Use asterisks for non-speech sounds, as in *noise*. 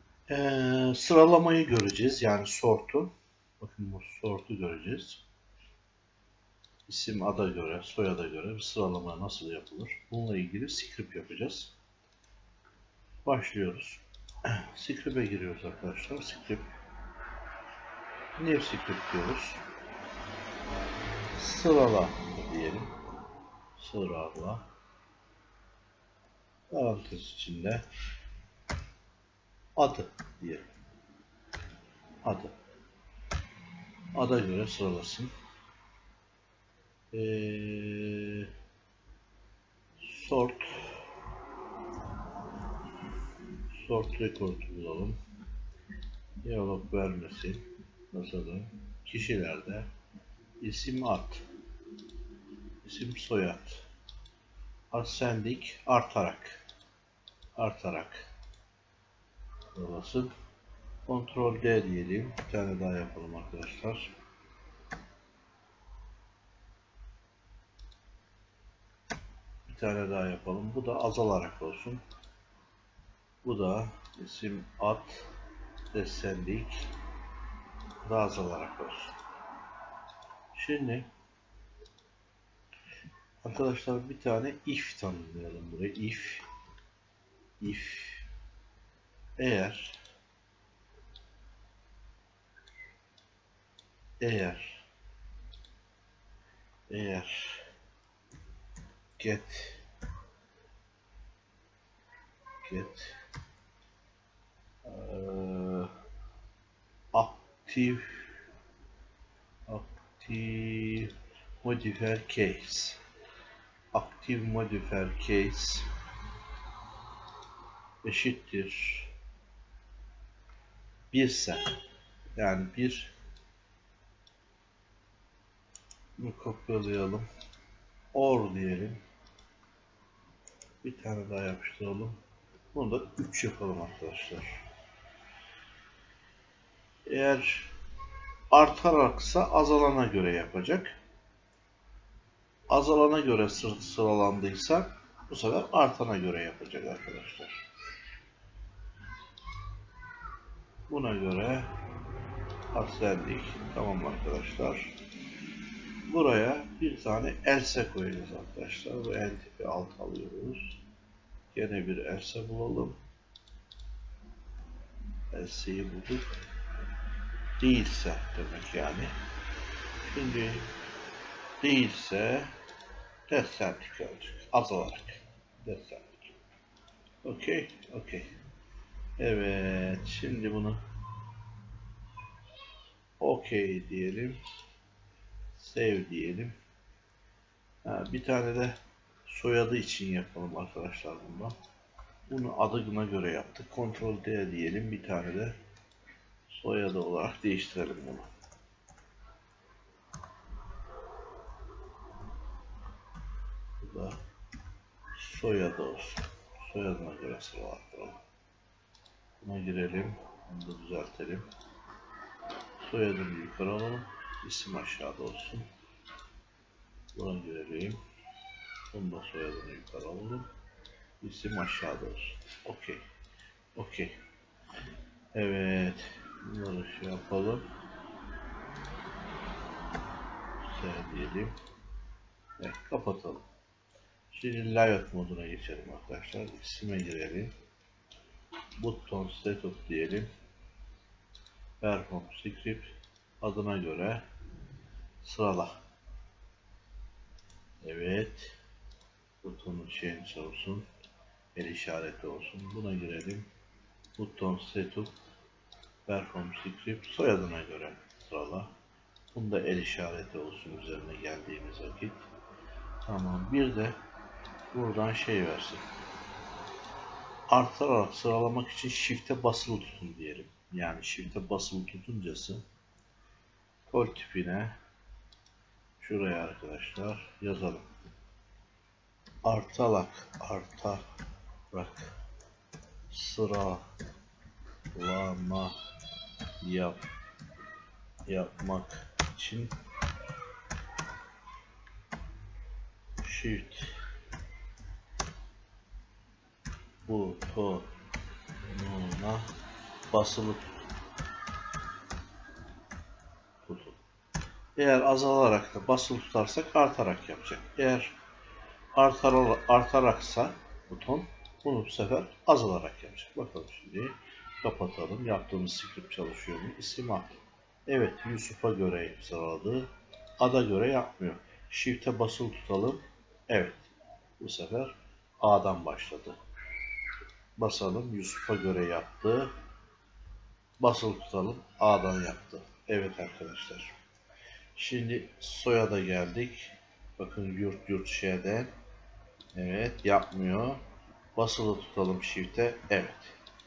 eee, sıralamayı göreceğiz. Yani sortu. Bakın bu sortu göreceğiz. İsim ada göre, soyada göre bir sıralama nasıl yapılır? Bununla ilgili script yapacağız. Başlıyoruz. *clears throat* Script'e giriyoruz arkadaşlar. Script. New script diyoruz. Sırala diyelim. Sırala. Parantez içinde adı diyelim. Adı. Ada göre sıralasın. Ee, sort sort record bulalım. Diyalog vermesin. Mesela kişilerde isim at. isim soyad. Ascending artarak. Artarak. Sırasın. Ctrl D diyelim. Bir tane daha yapalım arkadaşlar. Bir tane daha yapalım. Bu da azalarak olsun. Bu da isim at descending Bu da azalarak olsun. Şimdi arkadaşlar bir tane if tanımlayalım buraya. If if eğer eğer eğer get get eee, active active modifier case. Active modifier case eşittir. Birse yani bir bunu kopyalayalım. Or diyelim. Bir tane daha yapıştıralım. Bunu da 3 yapalım arkadaşlar. Eğer artaraksa azalana göre yapacak. Azalana göre sır sıralandıysa bu sefer artana göre yapacak arkadaşlar Buna göre aslendik. Tamam arkadaşlar. Buraya bir tane else koyacağız arkadaşlar. Bu el tipi alt alıyoruz. Gene bir else bulalım. Else'yi bulduk. Değilse demek yani. Şimdi değilse descending olacak. Azalarak. Descending. Okey. Okey. Evet, şimdi bunu OK diyelim. Save diyelim. Ha, bir tane de soyadı için yapalım arkadaşlar bundan. Bunu adına göre yaptık. Ctrl D diyelim. Bir tane de soyadı olarak değiştirelim bunu. Bu da soyadı olsun. Soyadına göre sıralandıralım. Buna girelim. Bunu da düzeltelim. Soyadını yukarı alalım. İsim aşağıda olsun. Buna girelim. Bunu da soyadını yukarı alalım. İsim aşağıda olsun. Okey. Okey. Evet. Bunları şey yapalım. Sen diyelim. Evet, kapatalım. Şimdi layout moduna geçelim arkadaşlar. İsime girelim button setup diyelim. Perform script adına göre sırala. Evet. Butonun change olsun. El işareti olsun. Buna girelim. Buton setup perform script soyadına göre sırala. Bunda el işareti olsun üzerine geldiğimiz vakit. Tamam. Bir de buradan şey versin artarak sıralamak için shift'e basılı tutun diyelim. Yani shift'e basılı tutuncası kol tipine şuraya arkadaşlar yazalım. Artalak, artarak sıralama yap yapmak için shift butonu sonra basılı tutun. Eğer azalarak da basılı tutarsak artarak yapacak. Eğer artar, artaraksa buton bunu bu sefer azalarak yapacak. Bakalım şimdi kapatalım. Yaptığımız script çalışıyor mu? İsim at. Evet Yusuf'a göre sıraladı. Ada göre yapmıyor. Shift'e basılı tutalım. Evet. Bu sefer A'dan başladı. Basalım. Yusuf'a göre yaptı. Basılı tutalım. A'dan yaptı. Evet arkadaşlar. Şimdi soya da geldik. Bakın yurt yurt şeyden. Evet yapmıyor. Basılı tutalım shift'e. Evet.